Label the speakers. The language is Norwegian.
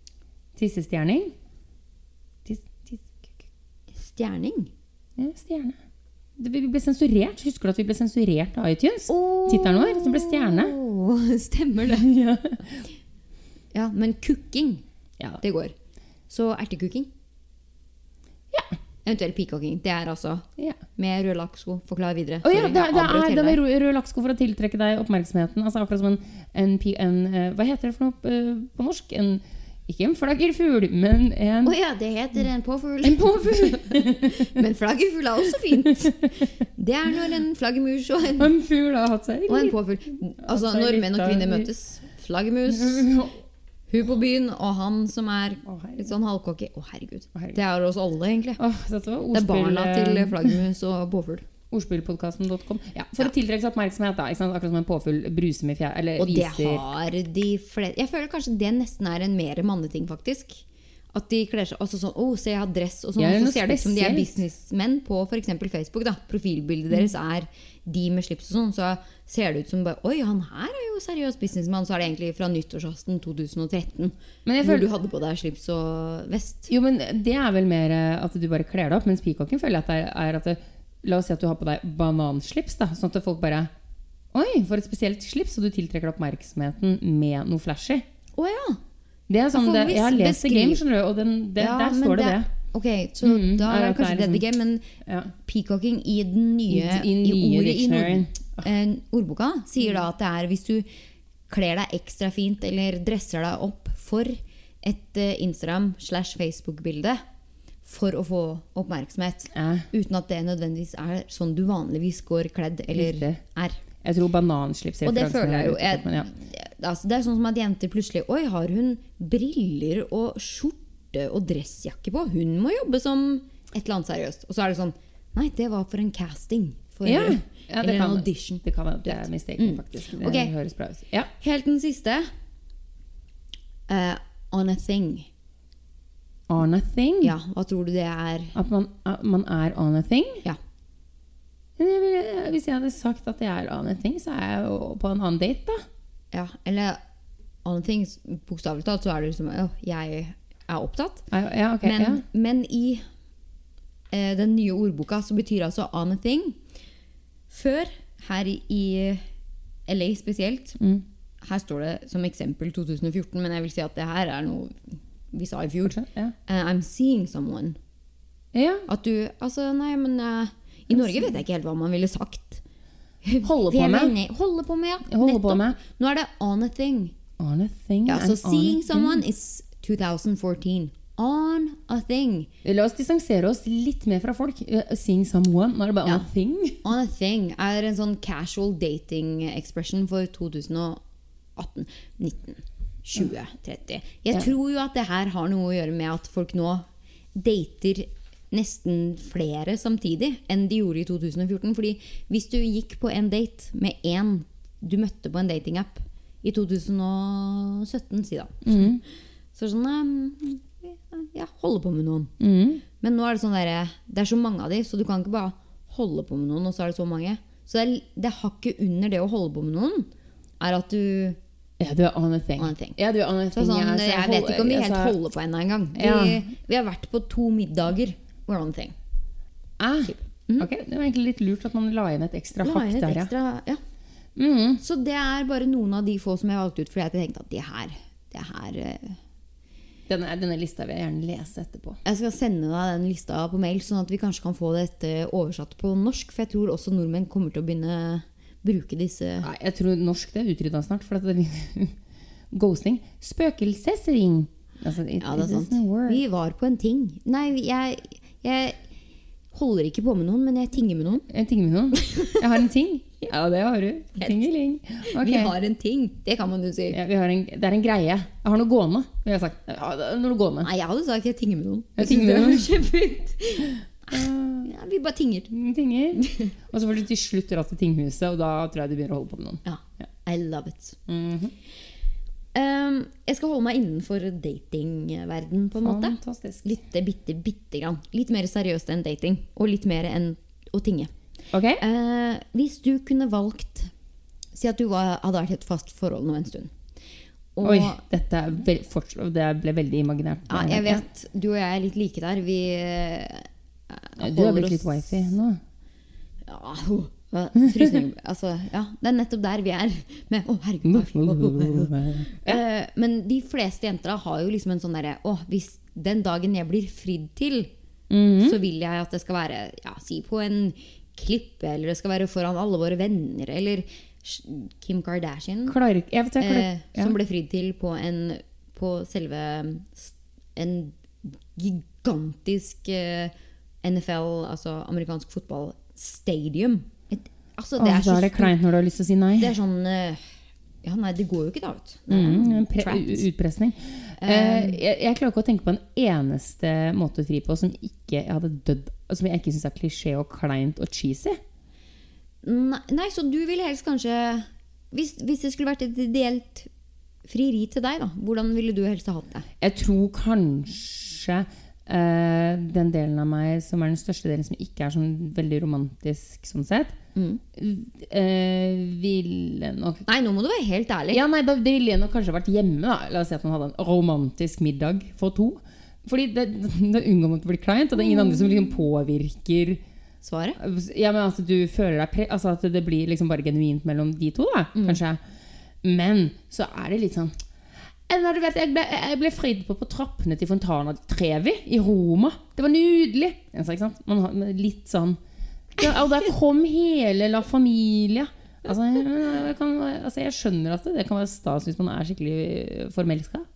Speaker 1: Tissestjerning. Tiss, tiss, kuk-
Speaker 2: Stjerning.
Speaker 1: ja, stjerne. Det, vi ble sensurert. Husker du at vi ble sensurert av iTunes?
Speaker 2: Oh.
Speaker 1: Tittelen vår, som ble stjerne.
Speaker 2: Stemmer det.
Speaker 1: ja.
Speaker 2: Ja, men cooking,
Speaker 1: Ja.
Speaker 2: det går. Så ertekooking.
Speaker 1: Ja.
Speaker 2: Eventuelt peacocking. Det er altså
Speaker 1: ja.
Speaker 2: med rød lakksko. Forklar videre.
Speaker 1: Å ja,
Speaker 2: Sorry,
Speaker 1: det,
Speaker 2: jeg
Speaker 1: det
Speaker 2: avbrøt
Speaker 1: er,
Speaker 2: hele
Speaker 1: det er
Speaker 2: deg.
Speaker 1: rød lakksko for å tiltrekke deg oppmerksomheten. Altså akkurat som en, en, pi- en eh, Hva heter det for noe eh, på norsk? En, ikke en flaggerfugl, men en
Speaker 2: Å ja, det heter en påfugl.
Speaker 1: En påfugl!
Speaker 2: Men flaggerfugl er også fint. Det er når en flaggermus og en,
Speaker 1: En fugl har hatt seg
Speaker 2: og en påfugl Altså
Speaker 1: Altså,
Speaker 2: når
Speaker 1: litt
Speaker 2: menn og
Speaker 1: av-
Speaker 2: kvinner møtes. Flaggermus, hun på byen og han som er
Speaker 1: Å, herregud.
Speaker 2: litt sånn halvcocky. Å, herregud.
Speaker 1: Å, herregud.
Speaker 2: Det er oss alle, egentlig.
Speaker 1: Åh, dette var
Speaker 2: Det er barna til
Speaker 1: ordspill, eh,
Speaker 2: flaggermus og påfugl.
Speaker 1: ordspillpodkasten.com. Ja, for å tiltrekke seg oppmerksomhet, da. Ikke sant? Akkurat som en påfugl bruser med fjær... Eller
Speaker 2: Og det
Speaker 1: viser
Speaker 2: har de fleste Jeg føler kanskje det nesten er en mer manneting, faktisk. At de kler seg altså sånn Å, se, jeg har dress, og sånn.
Speaker 1: Ja, det er
Speaker 2: så
Speaker 1: noe
Speaker 2: ser det ut som de er
Speaker 1: spesielt. Mm.
Speaker 2: businessmenn på f.eks. Facebook. da Profilbildet deres er de med slips og sånn. Så ser det ut som bare Oi, han her er jo seriøs businessmann. Så er det egentlig fra nyttårsaften 2013.
Speaker 1: Men jeg
Speaker 2: hvor
Speaker 1: føler-
Speaker 2: du hadde på deg slips og vest.
Speaker 1: Jo, men det er vel mer eh, at du bare kler deg opp, mens peacocken føler jeg at det er- er at det, La oss si at du har på deg bananslips, da, sånn at folk bare Oi, for et spesielt slips, og du tiltrekker deg oppmerksomheten med noe flashy.
Speaker 2: Å ja!
Speaker 1: Det er sånn,
Speaker 2: Ja, for
Speaker 1: det, jeg har
Speaker 2: hvis-
Speaker 1: lest The
Speaker 2: beskriv-
Speaker 1: Game, skjønner du, og den, det,
Speaker 2: Ja,
Speaker 1: der
Speaker 2: men
Speaker 1: står det det.
Speaker 2: Ok, så
Speaker 1: Mm,
Speaker 2: da
Speaker 1: er
Speaker 2: er det
Speaker 1: at det
Speaker 2: kanskje
Speaker 1: er
Speaker 2: Dead
Speaker 1: liksom-
Speaker 2: Game, men
Speaker 1: Ja.
Speaker 2: peacocking i den nye,
Speaker 1: I- i nye
Speaker 2: ordet i
Speaker 1: dictionaryen.
Speaker 2: Nord- eh, ordboka sier da at det er hvis du kler deg ekstra fint eller dresser deg opp for et eh, Instagram slash Facebook-bilde for å få oppmerksomhet.
Speaker 1: Ja.
Speaker 2: Uten at det nødvendigvis er sånn du vanligvis går kledd eller
Speaker 1: Riktig.
Speaker 2: er.
Speaker 1: Jeg tror bananslips
Speaker 2: Og det føler jeg jo.
Speaker 1: er ute på, men ja.
Speaker 2: Jeg, altså, det er sånn som at jenter plutselig Oi, har hun briller og skjorte og dressjakke på? Hun må jobbe som et eller annet seriøst. Og så er det sånn Nei, det var for en casting. For,
Speaker 1: Ja, ja, det
Speaker 2: eller
Speaker 1: kan-
Speaker 2: en audition.
Speaker 1: Det kan være at det er mistaken, faktisk. Det
Speaker 2: Mm. Ok.
Speaker 1: høres bra ut. Ja.
Speaker 2: Helt den siste. Eh, on a thing.
Speaker 1: On a thing.
Speaker 2: Ja, hva tror du det er?
Speaker 1: At man, at man er on a thing.
Speaker 2: Ja.
Speaker 1: Men jeg ville- Hvis jeg hadde sagt at jeg er on a thing, så er jeg jo på en annen date, da.
Speaker 2: ja eller on a thing, bokstavelig talt, så er det liksom «Åh, jeg er opptatt.
Speaker 1: Er- Ja, ok.
Speaker 2: men,
Speaker 1: ja.
Speaker 2: men i eh, den nye ordboka så betyr altså on a thing. Før, her i, i LA spesielt,
Speaker 1: Mm.
Speaker 2: her står det som eksempel 2014, men jeg vil si at det her er noe vi sa i fjor.
Speaker 1: Fortsett, ja.
Speaker 2: Eh, I'm seeing someone.
Speaker 1: ja.
Speaker 2: At du Altså, nei, men eh, I Norge vet jeg ikke helt hva man ville sagt.
Speaker 1: Holde
Speaker 2: Vi
Speaker 1: på
Speaker 2: er
Speaker 1: med.
Speaker 2: venner. Holde på med, ja.
Speaker 1: Holde på
Speaker 2: Nettopp.
Speaker 1: med.
Speaker 2: Nå er det on a thing.
Speaker 1: On a thing.
Speaker 2: Ja,
Speaker 1: and
Speaker 2: så
Speaker 1: on a
Speaker 2: seeing
Speaker 1: thing.
Speaker 2: someone is 2014. On a thing.
Speaker 1: La oss distansere oss litt mer fra folk. Eh, Seeing someone. Nå er det bare
Speaker 2: Ja.
Speaker 1: on a thing.
Speaker 2: On a thing er en sånn casual dating expression for 2018, 19, 20, 30. Jeg
Speaker 1: Ja.
Speaker 2: tror jo at det her har noe å gjøre med at folk nå dater nesten flere samtidig enn de gjorde i 2014. Fordi hvis du gikk på en date med én du møtte på en datingapp i 2017, si da. Så er det sånn ehm, Ja, holder på med noen.
Speaker 1: Mm.
Speaker 2: Men nå er det sånn der, det er så mange av de, så du kan ikke bare holde på med noen, og så er det så mange. Så det, er, det er hakket under det å holde på med noen, er at du
Speaker 1: Ja, du er on a thing.
Speaker 2: On a thing.
Speaker 1: Ja, du er on a
Speaker 2: så
Speaker 1: thing.
Speaker 2: sånn,
Speaker 1: ja, så
Speaker 2: Jeg,
Speaker 1: holder-
Speaker 2: vet ikke om vi
Speaker 1: jeg
Speaker 2: helt
Speaker 1: sa-
Speaker 2: holder på ennå engang. Vi,
Speaker 1: Ja.
Speaker 2: vi har vært på to middager. We're on a thing.
Speaker 1: Ah, ok, Det var egentlig litt lurt at man la inn et ekstra
Speaker 2: Mm. La
Speaker 1: hakk
Speaker 2: inn et
Speaker 1: der, ja.
Speaker 2: ekstra, ja.
Speaker 1: Mhm.
Speaker 2: Så det er bare noen av de få som jeg valgte ut, fordi jeg tenkte at det her, det her eh,
Speaker 1: Denne, denne lista vil jeg gjerne lese etterpå.
Speaker 2: Jeg skal sende deg den lista på mail, sånn at vi kanskje kan få dette oversatt på norsk. For jeg tror også nordmenn kommer til å begynne å bruke disse
Speaker 1: Nei, jeg tror norsk det er utrydda snart. For at det, ghosting. Spøkelsesring. Altså, it,
Speaker 2: Ja, det er
Speaker 1: it
Speaker 2: sant.
Speaker 1: doesn't work.
Speaker 2: Vi var på en ting. Nei, vi- jeg, jeg holder ikke på med noen, men jeg tinger med noen.
Speaker 1: En ting med noen. Jeg har en ting. Ja, det har du. Tingeling. Ok.
Speaker 2: Vi har en ting. Det kan man jo si.
Speaker 1: ja, vi har en, det er en greie. Jeg har noe gående. Vi har sagt ja, det er noe gående.
Speaker 2: Nei, jeg hadde sagt jeg tinger med noen.
Speaker 1: Jeg
Speaker 2: synes
Speaker 1: tinger med
Speaker 2: det er kjempefint. Ja, vi bare tinger.
Speaker 1: Eh, Tinger. Og så får du til slutt dratt til tinghuset, og da tror jeg du begynner å holde på med noen.
Speaker 2: Ja.
Speaker 1: Ja.
Speaker 2: I love it.
Speaker 1: Mhm.
Speaker 2: Um, jeg skal holde meg innenfor datingverden, på en måte.
Speaker 1: Fantastisk.
Speaker 2: Bitte, bitte, bitte grann. Litt mer seriøst enn dating, og litt mer enn å tinge.
Speaker 1: Ok.
Speaker 2: Eh, hvis du kunne valgt Si at du var, hadde vært i et fast forhold nå en stund. Og,
Speaker 1: Oi, dette er vel, fortsatt, det ble veldig imaginært.
Speaker 2: Ja, jeg vet, du og jeg er litt like der. Vi eh,
Speaker 1: Ja, Du har
Speaker 2: holder
Speaker 1: blitt litt
Speaker 2: oss-
Speaker 1: wifey nå.
Speaker 2: Ja, ho, ja, frysning. altså, ja, det er nettopp der vi er. Med, å, herregud, hva er fint, å, å, å, å. Eh, Men de fleste jenter da har jo liksom en sånn derre Å, hvis den dagen jeg blir fridd til,
Speaker 1: Mhm.
Speaker 2: så vil jeg at det skal være ja, si på en klippe, eller det skal være foran alle våre venner, eller Sh- Kim Kardashian,
Speaker 1: Klarer ikke Jeg vet jeg klarer
Speaker 2: eh, som ble fridd til på en På selve s- en gigantisk eh, NFL, altså amerikansk fotball, stadium. Et, altså, det er
Speaker 1: Da
Speaker 2: så
Speaker 1: er det
Speaker 2: stort.
Speaker 1: kleint når du har lyst til å si nei.
Speaker 2: Det er sånn eh, Ja, nei, det går jo ikke da, vet du.
Speaker 1: Mm, pre
Speaker 2: Trapped.
Speaker 1: u- utpressning. Eh, jeg, jeg klarer ikke å tenke på en eneste måte å fri på som, ikke jeg hadde dødd, som jeg ikke syns er klisjé og kleint og cheesy.
Speaker 2: Nei, nei, så du ville helst kanskje hvis, hvis det skulle vært et ideelt frieri til deg, da, hvordan ville du helst ha hatt det?
Speaker 1: Jeg tror kanskje eh, den delen av meg som er den største delen som ikke er sånn veldig romantisk sånn sett, eh, ville nok
Speaker 2: Nei, nå må du være helt ærlig.
Speaker 1: Ja, nei, da det ville jeg nok kanskje vært hjemme, da. La oss si at man hadde en romantisk middag for to. Fordi det, da unngår man ikke å bli kleint, og det er ingen andre som liksom påvirker
Speaker 2: Svaret?
Speaker 1: Ja, men at du føler deg pre altså At det blir liksom bare genuint mellom de to, da,
Speaker 2: Mm.
Speaker 1: kanskje. Men så er det litt sånn «Eh, nei, du vet, jeg ble, jeg ble fridd på på trappene til Fontana di Trevi i Roma. Det var nydelig! Altså, ikke sant? Man har men litt sånn ja, Og der kom hele La Familia. Altså, jeg, jeg kan, altså, jeg skjønner at det, det kan være stas hvis man er skikkelig eh, formelska.